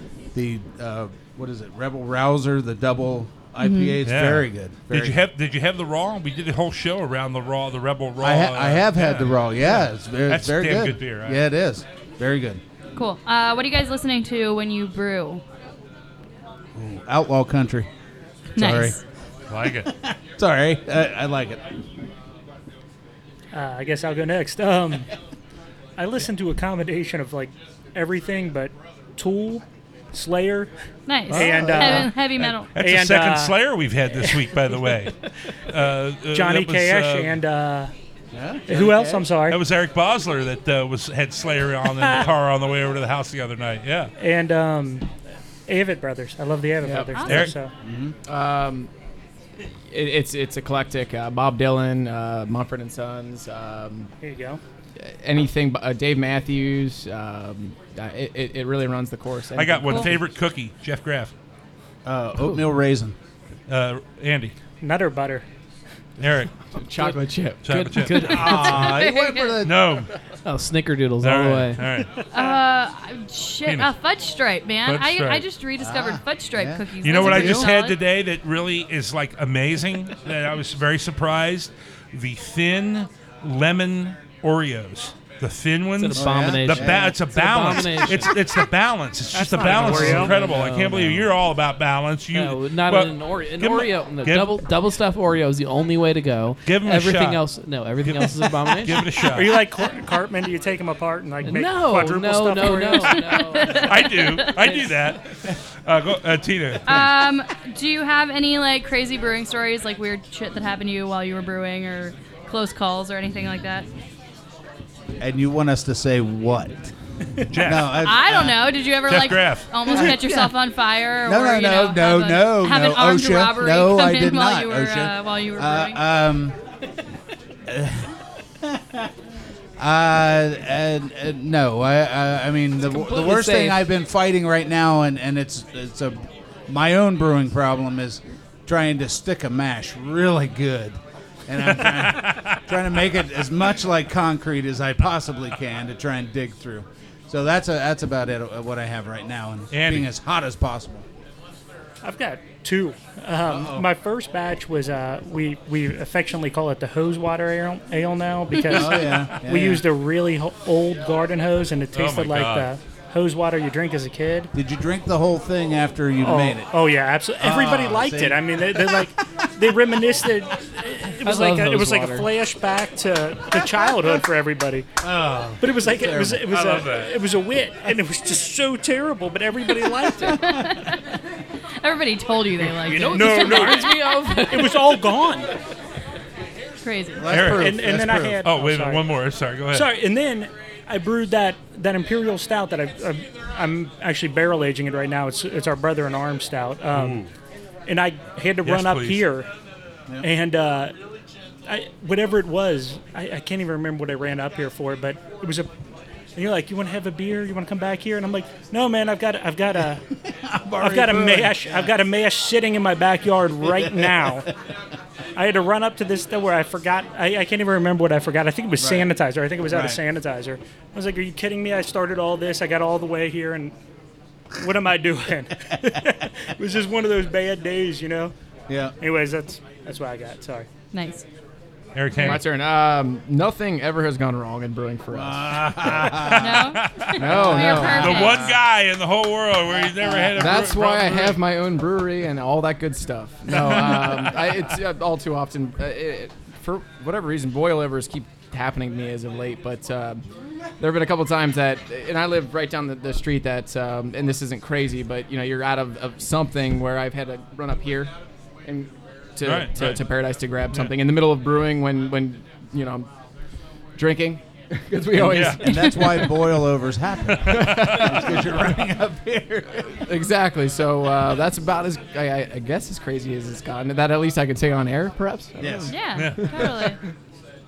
the uh, what is it, Rebel Rouser, the double IPA. It's Yeah. very good. Very did you have Did you have the raw? We did a whole show around the raw, the Rebel raw. I, ha- I uh, have had yeah. the raw. Yeah, it's very, That's very damn good. good beer, huh? Yeah, it is. Very good. Cool. Uh, what are you guys listening to when you brew? Outlaw country. Sorry. Nice. Like it. Sorry. I, I like it. Uh, I guess I'll go next. Um, I listen to a combination of like everything, but Tool, Slayer, Nice. And, uh, heavy, heavy metal. That's the second uh, Slayer we've had this week, by the way. Uh, uh, Johnny was, Cash, uh, and uh, Yeah. who else? I'm sorry. That was Eric Bosler that uh, was had Slayer on in the car on the way over to the house the other night. Yeah. and um, Avett Brothers. I love the Avett Yep. Brothers. Awesome. too, Eric? so Um, it, it's it's eclectic. Uh, Bob Dylan, uh, Mumford and Sons. Um, here you go. Anything. b- Uh, Dave Matthews. Um, uh, it, it, it really runs the course. I got one Cool. favorite cookie, Jeff Graff. Uh, oatmeal raisin. Uh, Andy. Nutter butter. Eric. chocolate chip. Chocolate chip. Good. Ah, Very went for the No. Oh, snickerdoodles All all the right. way. All right. Uh, shit. Peanut. Uh, fudge stripe, man. Fudge I, I stripe. just rediscovered Ah, fudge stripe yeah. cookies. You know Those what are I pretty just had today that really is like amazing? That I was very surprised. The thin lemon Oreos. The thin ones. an abomination. The ba- it's a It's balance. abomination. It's it's the balance. It's just the not an balance is Oreo. incredible. I can't believe you're all about balance. You No, not well, an Oreo. An give 'em a- Oreo, no, give- double double stuffed Oreo is the only way to go. Give 'em a everything shot. else. No, everything else is an abomination. Give it a shot. Are you like Car- Cartman? Do you take them apart and like make no, quadruple no, stuff no, no, Oreos? no. I do. I do that. Uh, go, uh, Tina. Um, do you have any like crazy brewing stories, like weird shit that happened to you while you were brewing, or close calls, or anything like that? And you want us to say what? Jeff. No, I, I don't know. Did you ever Jeff like Graff. almost catch yourself on fire? No, or, no, you no, know, no, have a- no, have no. an armed OSHA. robbery No, come I in did while not. you were OSHA. uh, while you were Uh, brewing? um. Uh, and, and no, I, I, I mean the, the Completely worst thing safe. I've been fighting right now, and, and it's it's a my own brewing problem is trying to stick a mash really good, and I'm trying, trying to make it as much like concrete as I possibly can to try and dig through. So that's a that's about it. uh, What I have right now, and Andy. being as hot as possible. I've got two. Um, my first batch was uh, we we affectionately call it the hose water ale, ale now because Oh, yeah. Yeah, we yeah. used a really ho- old garden hose and it Oh, tasted like God. the hose water you drink as a kid. Did you drink the whole thing after you Oh, made it? oh yeah, absolutely. Everybody Ah, liked see? it. I mean, they, they like they reminisced. It, it was I like a, it was hose like a flashback to, to childhood for everybody. Oh, But it was like it was it was I a, it was a wit, and it was just so terrible. But everybody liked it. Everybody told you they liked You know it. what No, this no. reminds me of? It was all gone. Crazy. Eric. And, and then I had Oh, wait sorry. One more. Sorry. Go ahead. Sorry, and then I brewed that that imperial stout that I, I I'm actually barrel aging it right now. It's it's our brother in arms stout. Um, and I had to Yes, run up please. here, and uh, I whatever it was, I, I can't even remember what I ran up here for, but it was a. And you're like, you want to have a beer? You want to come back here? And I'm like, no, man, I've got, I've got a, I've already got a brewing. mash, I've got a mash sitting in my backyard right now. I had to run up to this thing where I forgot. I, I can't even remember what I forgot. I think it was Right. sanitizer. I think it was out of sanitizer. I was like, "Are you kidding me? I started all this. I got all the way here, and what am I doing?" it was just one of those bad days, you know. Yeah. Anyways, that's that's what I got. Sorry. Nice. Eric My turn. Um, nothing ever has gone wrong in brewing for us. No? no, We're no. perfect. The one guy in the whole world where he's never had a That's brew- why I problem have my own brewery and all that good stuff. No, um, I, it's uh, all too often. Uh, it, for whatever reason, boilovers keep happening to me as of late. But um, there have been a couple times that, and I live right down the, the street that, um, and this isn't crazy, but you know, you're out of, of something where I've had to run up here and to, Right, to, right. to Paradise to grab Yeah. something in the middle of brewing when when you know I'm drinking because we always And that's why boilovers happen. because you're running up here. exactly. So uh, that's about as I, I- I guess as crazy as it's gotten. That at least I could say on air, perhaps. I don't Yes. Yeah, Yeah. totally.